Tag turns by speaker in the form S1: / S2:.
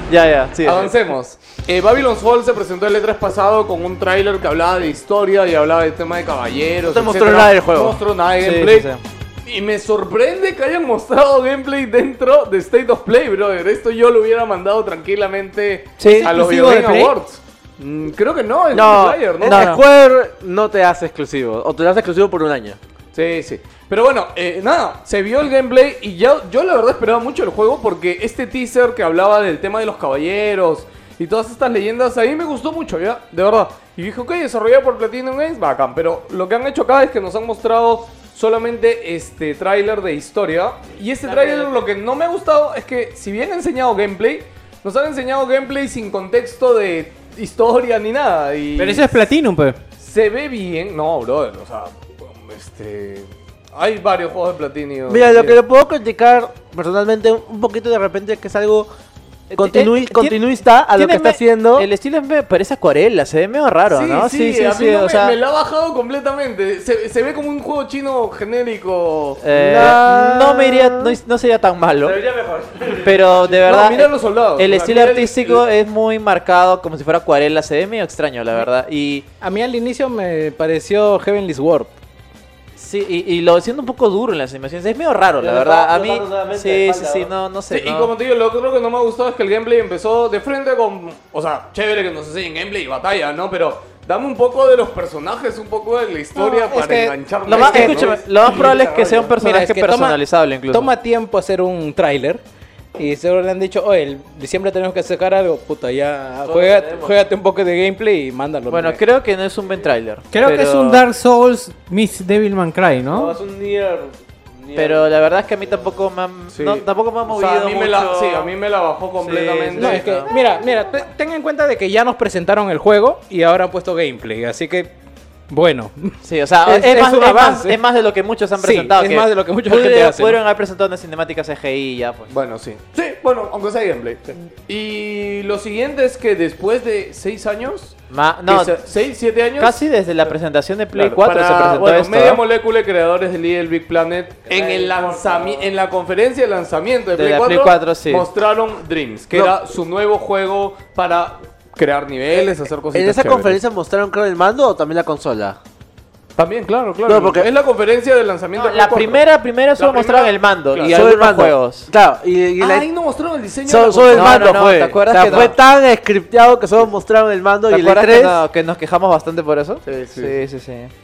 S1: Ya, ya, sí.
S2: Avancemos. Eh, Babylon's Fall se presentó el E3 pasado con un tráiler que hablaba de historia y hablaba del tema de caballeros.
S3: No te mostró
S2: etcétera.
S3: nada del juego.
S2: No mostró nada de
S1: Sí,
S2: gameplay.
S1: sí,
S2: Y me sorprende que hayan mostrado gameplay dentro de State of Play, brother. Esto yo lo hubiera mandado tranquilamente
S1: Sí.
S2: a los Video
S1: ¿Exclusivo de
S2: Game
S1: Play?
S2: Awards. Mm, creo que no, es
S3: No,
S2: multiplayer, ¿no?
S3: no, Square no te hace exclusivo. O te lo hace exclusivo por un año.
S2: Sí, sí. Pero bueno, eh, nada, se vio el gameplay y ya, yo la verdad esperaba mucho el juego porque este teaser que hablaba del tema de los caballeros y todas estas leyendas, a mí me gustó mucho, ¿ya? De verdad. Y dije, ok, desarrollado por Platinum Games, bacán. Pero lo que han hecho acá es que nos han mostrado solamente este tráiler de historia. Y este tráiler lo que no me ha gustado es que si bien han enseñado gameplay, nos han enseñado gameplay sin contexto de historia ni nada. Y
S4: Pero eso es Platinum, pues.
S2: se ve bien. No, brother, o sea, este. Hay varios juegos de Platinum.
S3: Mira, lo que le puedo criticar personalmente un poquito de repente es que es algo continui-
S1: eh, eh,
S3: continuista a lo que está haciendo.
S1: El estilo me parece acuarela, se ve medio raro,
S2: Sí,
S1: ¿no?
S2: sí, a mí no me, me lo ha bajado completamente. Se, se ve como un juego chino genérico.
S1: eh, no me iría, no, no sería tan malo,
S2: mejor.
S1: pero de verdad,
S2: No, mira los soldados.
S1: el
S2: Mira,
S1: estilo
S2: mira el-
S1: artístico
S2: el-
S1: es muy marcado, como si fuera acuarela, se ve medio extraño, la verdad, y
S5: A mí al inicio me pareció Heavenly Sword.
S1: sí, y, y lo siento un poco duro en las animaciones, es medio raro, la
S3: Yo
S1: verdad,
S3: noto-
S1: a
S3: yo
S1: mí,
S3: noto nuevamente
S1: sí,
S3: de
S1: sí,
S3: espalda,
S1: sí,
S3: ¿no?
S1: no, no sé,
S2: Sí,
S1: no.
S2: Y como te digo, lo otro que no me ha gustado es que el gameplay empezó de frente con. O sea, chévere que nos enseñen gameplay y batalla, ¿no? Pero dame un poco de los personajes, un poco de la historia
S5: No, es
S2: para
S5: que-
S2: engancharme.
S1: Lo más,
S2: ¿no?
S1: escúchame, lo más probable es que sea un personaje
S5: es que toma-
S1: personalizable incluso.
S5: Toma tiempo hacer un tráiler. Y seguro le han dicho, oye, el diciembre tenemos que sacar algo. Puta, ya, juega, juégate un poco de gameplay y mándalo.
S1: bueno,
S5: ¿no?
S1: creo que no es un buen tráiler.
S4: Creo que es
S1: pero-
S4: un Dark Souls Miss Devilman Cry, ¿no?
S3: es un Nier.
S1: Pero la verdad es que a mí tampoco me han,
S2: Sí.
S1: no, tampoco me ha
S2: O
S1: movido
S2: sea, a mí
S1: mucho.
S2: me la, sí, a mí me la bajó completamente.
S5: No, es que, mira, mira, te- tenga en cuenta de que ya nos presentaron el juego y ahora han puesto gameplay, así que, bueno.
S1: Sí, o sea, es,
S5: Es- es
S1: más,
S5: un
S1: es, más,
S5: avance.
S1: es más de lo que muchos han
S5: Sí,
S1: presentado.
S5: es más de lo que mucha gente
S1: pudieron-
S5: hace, ¿no?
S1: Pudieron haber presentado una cinemática CGI y ya, pues.
S2: Bueno, sí. Sí, bueno, aunque sea gameplay. Y lo siguiente es que después de 6 años,
S1: Ma- no,
S2: 6, 7 años,
S1: casi desde la presentación de Play
S2: claro,
S1: 4
S2: para-
S1: se presentó
S2: bueno,
S1: esto.
S2: Media
S1: ¿eh?
S2: Molécula, y creadores de Little Big Planet, en, el lanzami- en la conferencia de lanzamiento de,
S1: De
S2: Play,
S1: la
S2: 4,
S1: Play 4, sí.
S2: mostraron Dreams, que
S3: No.
S2: era su nuevo juego para crear
S1: Eh,
S2: niveles, hacer cositas
S3: ¿En esa
S2: chéveres.
S3: conferencia mostraron creo el mando o también la consola?
S2: También, claro, claro.
S3: No, porque-
S2: es la conferencia de lanzamiento
S1: No,
S2: de Play
S1: la
S2: 4.
S1: primera, primera solo
S2: La
S1: mostraron
S2: primera-
S1: el mando
S2: claro.
S1: y
S3: Solo el
S1: algunos
S3: mando.
S1: juegos.
S3: Claro, y, y
S2: Ah,
S3: la-
S2: ahí no mostraron el diseño
S3: solo,
S2: de la
S3: solo el
S1: No,
S3: mando
S1: no, no,
S3: fue.
S1: ¿te acuerdas
S3: O sea,
S1: que no?
S3: fue tan scripteado que solo mostraron el mando
S1: ¿Te
S3: y el
S1: acuerdas que,
S3: 3
S1: no- que nos quejamos bastante por eso? Sí,
S2: sí.
S1: sí, sí.